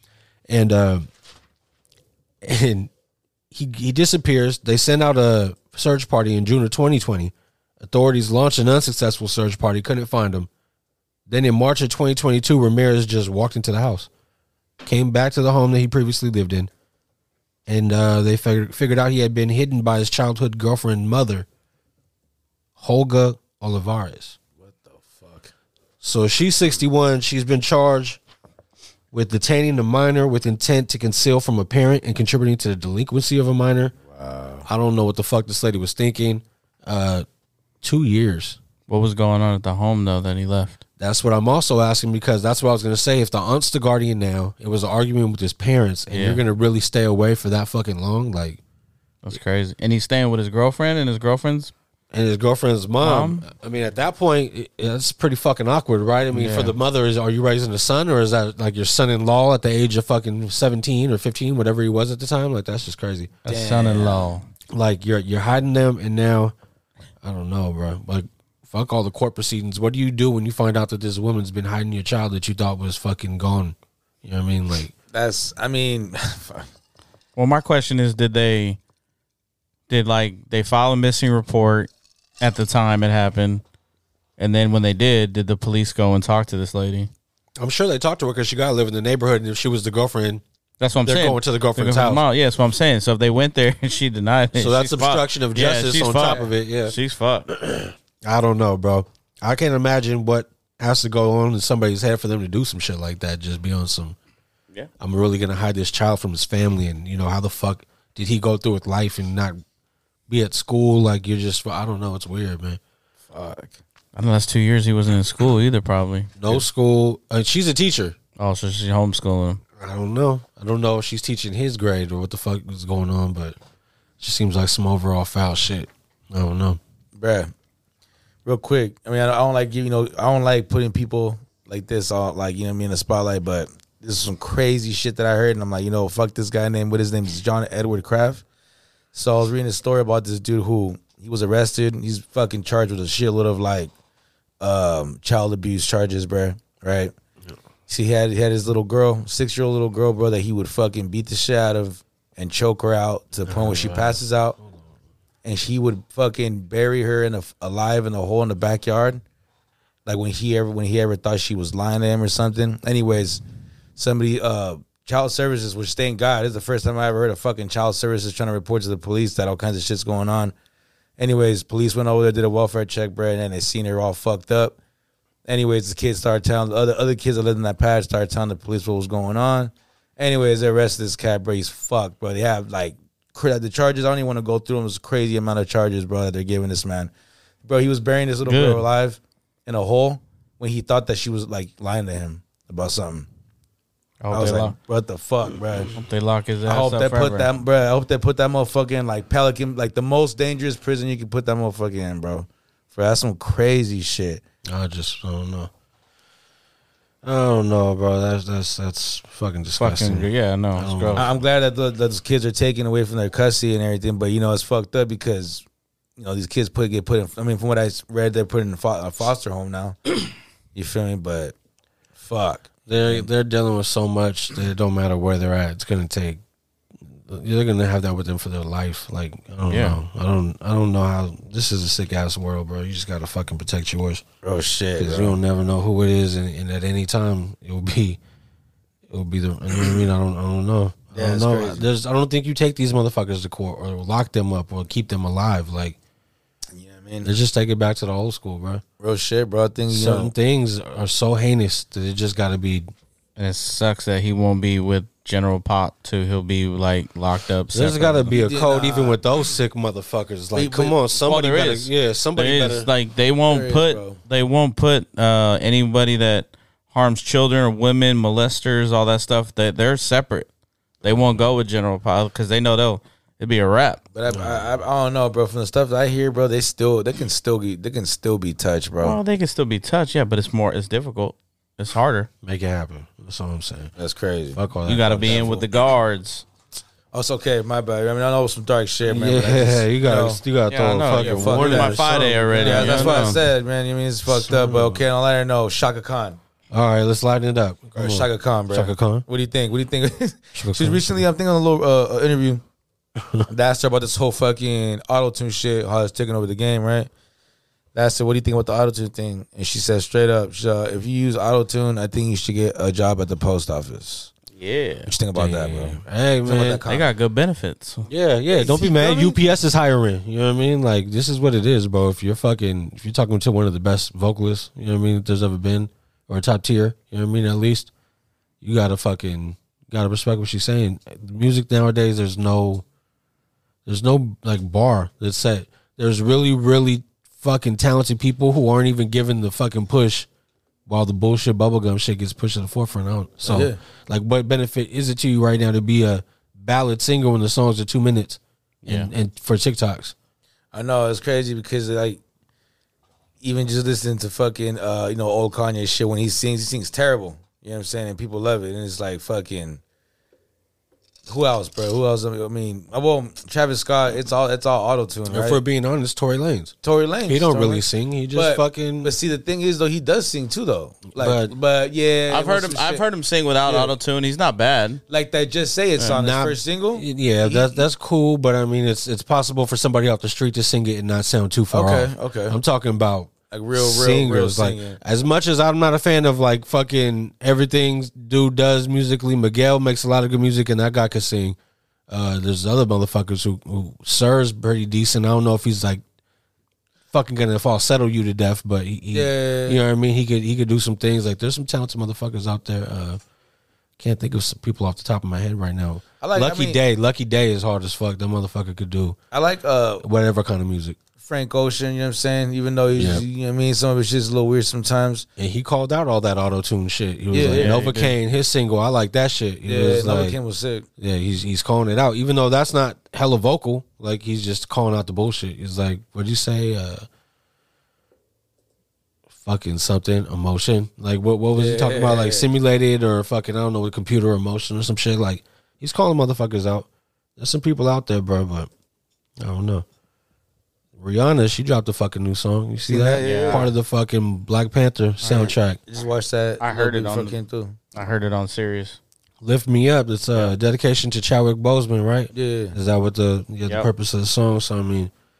and uh and he he disappears they send out a search party in June of 2020 authorities launched an unsuccessful search party couldn't find him then in March of 2022 Ramirez just walked into the house came back to the home that he previously lived in and uh, they figured, figured out he had been hidden by his childhood girlfriend and mother Holga Olivares so she's 61. She's been charged with detaining a minor with intent to conceal from a parent and contributing to the delinquency of a minor. Wow. I don't know what the fuck this lady was thinking. Uh, two years. What was going on at the home though that he left? That's what I'm also asking because that's what I was going to say. If the aunt's the guardian now, it was an argument with his parents, and Yeah. you're going to really stay away for that fucking long, like, That's crazy. And he's staying with his girlfriend and his girlfriend's. and his girlfriend's mom. I mean, at that point, it- it's pretty fucking awkward, right? I mean, for the mother, is are you raising a son or is that like your son-in-law at the age of fucking seventeen or fifteen, whatever he was at the time? Like that's just crazy. a son-in-law. Like you're you're hiding them, and now I don't know, bro. Like fuck all the court proceedings. What do you do when you find out that this woman's been hiding your child that you thought was fucking gone? You know what I mean? Like That's, I mean, Well, my question is, did they, did like they file a missing report at the time it happened, and then when they did, did the police go and talk to this lady? I'm sure they talked to her because she got to live in the neighborhood, and if she was the girlfriend, That's what I'm They're saying. going to the girlfriend's They're going to house. mom- Yeah, that's what I'm saying. So if they went there and she denied it, So that's she's fucked. obstruction of Yeah, justice she's on fucked. top of it, yeah. she's fucked. I don't know, bro. I can't imagine what has to go on in somebody's head for them to do some shit like that. Just be on some. Yeah. I'm really gonna hide this child from his family, and you know how the fuck did he go through with life and not be at school? Like you're just, I don't know. It's weird, man. I know that's two years he wasn't in school either, probably. No school. Uh, she's a teacher. Oh, so she's homeschooling him. I don't know. I don't know if she's teaching his grade or what the fuck is going on, but it just seems like some overall foul shit. I don't know. bruh. Real quick, I mean, I don't like you know, I don't like putting people like this all like you know what I mean in the spotlight, but this is some crazy shit that I heard, and I'm like, you know, fuck this guy named what his name is John Edward Kraft. So I was reading a story about this dude who he was arrested. and He's fucking charged with a shitload of like um child abuse charges, bruh. Right? So he had he had his little girl, six year old little girl, bro, that he would fucking beat the shit out of and choke her out to the point where she passes out and she would fucking bury her in a alive in a hole in the backyard. Like when he ever when he ever thought she was lying to him or something. Anyways, somebody uh child services, which thank God, this is the first time I ever heard of fucking child services trying to report to the police that all kinds of shit's going on. Anyways, police went over there, did a welfare check, bro, and then they seen her all fucked up. Anyways, the kids started telling the other other kids that lived in that patch started telling the police what was going on. Anyways, they arrested this cat, bro. He's fucked, bro. They have like cra- the charges. I don't even want to go through them. It's a crazy amount of charges, bro, that they're giving this man. Bro, he was burying this little Good. girl alive in a hole when he thought that she was like lying to him about something. I hope I was they, like, lock, what the fuck, bro? they lock his ass I hope up they forever. put that, bro. I hope they put that motherfucker in like Pelican, like the most dangerous prison you can put that motherfucker in, bro. For that's some crazy shit. I just I don't know. I don't know, bro. That's that's that's fucking disgusting. Fucking, yeah, no, it's gross. I- I'm glad that the, those kids are taken away from their custody and everything, but you know it's fucked up because you know these kids put get put in. I mean, from what I s- read, they're put in fo- a foster home now. You You feel me? But fuck. They're they're dealing with so much that it don't matter where they're at. It's gonna take. They're gonna have that with them for their life. Like I don't Yeah. know. I don't. I don't know how. This is a sick ass world, bro. You just gotta fucking protect yours Oh shit. because bro. you don't never know who it is, and, and at any time Um, it will be. It will be the. You know what I mean, I don't. I don't know. Yeah, I don't it's know. crazy. There's. I don't think you take these motherfuckers to court or lock them up or keep them alive. Like You know what I mean? let's just take it back to the old school, bro. Real shit, bro. I think you Certain know, things are so heinous that it just got to be And it sucks that he won't be with General Pot too. He'll be like locked up. There's separate. got to be a did uh, code not. even with those sick motherfuckers. Like, We- come we- on, somebody there better. is. Yeah, somebody There better. is. like they won't There is, put bro. they won't put uh, anybody that harms children or women, molesters, all that stuff. That they're separate. They won't go with General Pyle because they know they'll it'd be a wrap. but I, I, I, I don't know, bro. From the stuff that I hear, bro, they still they can still be they can still be touched, bro. Well, they can still be touched, yeah, but it's more it's difficult. It's harder. Make it happen. That's all I'm saying. That's crazy. Fuck all that. You got to fuck be that in with fool. the guards. Oh, it's okay. My bad. I mean, I know some dark shit, man. but I Yeah, just, you got to you got to Yeah, I throw know. a Yeah, fucking fuck warning. it. My or Friday something. already. Yeah, Yeah, that's I what I know. said, man. You mean it's fucked up, but okay, I'll let her know. Shaka Khan. All right, let's lighten it up. Or Come on. Shaka Khan, bro. Chaka Khan? What do you think? What do you think? Chaka She's Khan. recently, I'm thinking, on a little uh, uh, interview. They asked her about this whole fucking auto tune shit, how it's taking over the game, right? They asked her, what do you think about the auto tune thing? And she said straight up, she, uh, if you use auto tune, I think you should get a job at the post office. Yeah, What you think about that, bro? Damn. Hey Think about man. that they comment. got good benefits. Yeah, yeah. Don't be you mad. feel me? UPS is hiring. You know what I mean? Like this is what it is, bro. If you're fucking, if you're talking to one of the best vocalists, you know what I mean, that there's ever been, or top tier, you know what I mean. At least you gotta fucking gotta respect what she's saying. Music nowadays, there's no, there's no like bar that's set. There's really, really fucking talented people who aren't even given the fucking push. While the bullshit bubblegum shit gets pushed to the forefront out. So Yeah. like what benefit is it to you right now to be a ballad singer when the songs are two minutes and, and for TikToks? I know it's crazy because like even just listening to fucking uh you know old Kanye shit when he sings he sings terrible. You know what I'm saying? And people love it and it's like fucking who else, bro? Who else? I mean, well, Travis Scott. It's all it's all auto tune, And right? for being honest, Tory Lanez. Tory Lanez. He don't Tory really Lanez. sing. He But, just fucking But see, the thing is though, he does sing too though. Like, but, But- yeah, I've it was heard him. some I've shit. heard him sing without Yeah. auto tune. He's not bad. like that. Just say it song. His not- first single. Yeah, He- that's that's cool, but I mean it's it's possible for somebody off the street to sing it and not sound too far Okay, off. okay. I'm talking about Like real, real, singers. real singing. like as much as I'm not a fan of like fucking everything dude does musically, Miguel makes a lot of good music and that guy can sing. Uh there's other motherfuckers who who serves pretty decent. I don't know if he's like fucking gonna falsetto you to death, but he, he- Yeah. you know what I mean? He could he could do some things. Like there's some talented motherfuckers out there, uh can't think of some people off the top of my head right now. I like- I Lucky mean- Day. Lucky Day is hard as fuck. That motherfucker could do I like uh whatever kind of music. Frank Ocean, you know what I'm saying? Even though he's, Yeah. you know what I mean, some of his shit's a little weird sometimes. And he called out all that auto tune shit. He was Yeah, like, yeah, he Nova did. Kane, his single, I like that shit. He Yeah, was Nova like- King was sick. yeah, he's he's calling it out, even though that's not hella vocal. Like he's just calling out the bullshit. He's like, what'd you say? Uh, fucking something emotion. Like what what was he talking about? Like simulated or fucking I don't know, computer emotion or some shit. Like he's calling motherfuckers out. There's some people out there, bro, but I don't know. Rihanna, she dropped a fucking new song. You see that? yeah. Part of the fucking Black Panther soundtrack. Just watch that. I heard it on Little Big Fuck Came through. I heard it on Sirius. Lift Me Up. It's a dedication to Chadwick Boseman, right? Yeah. Is that what the yeah, Yep. the purpose of the song? So I mean,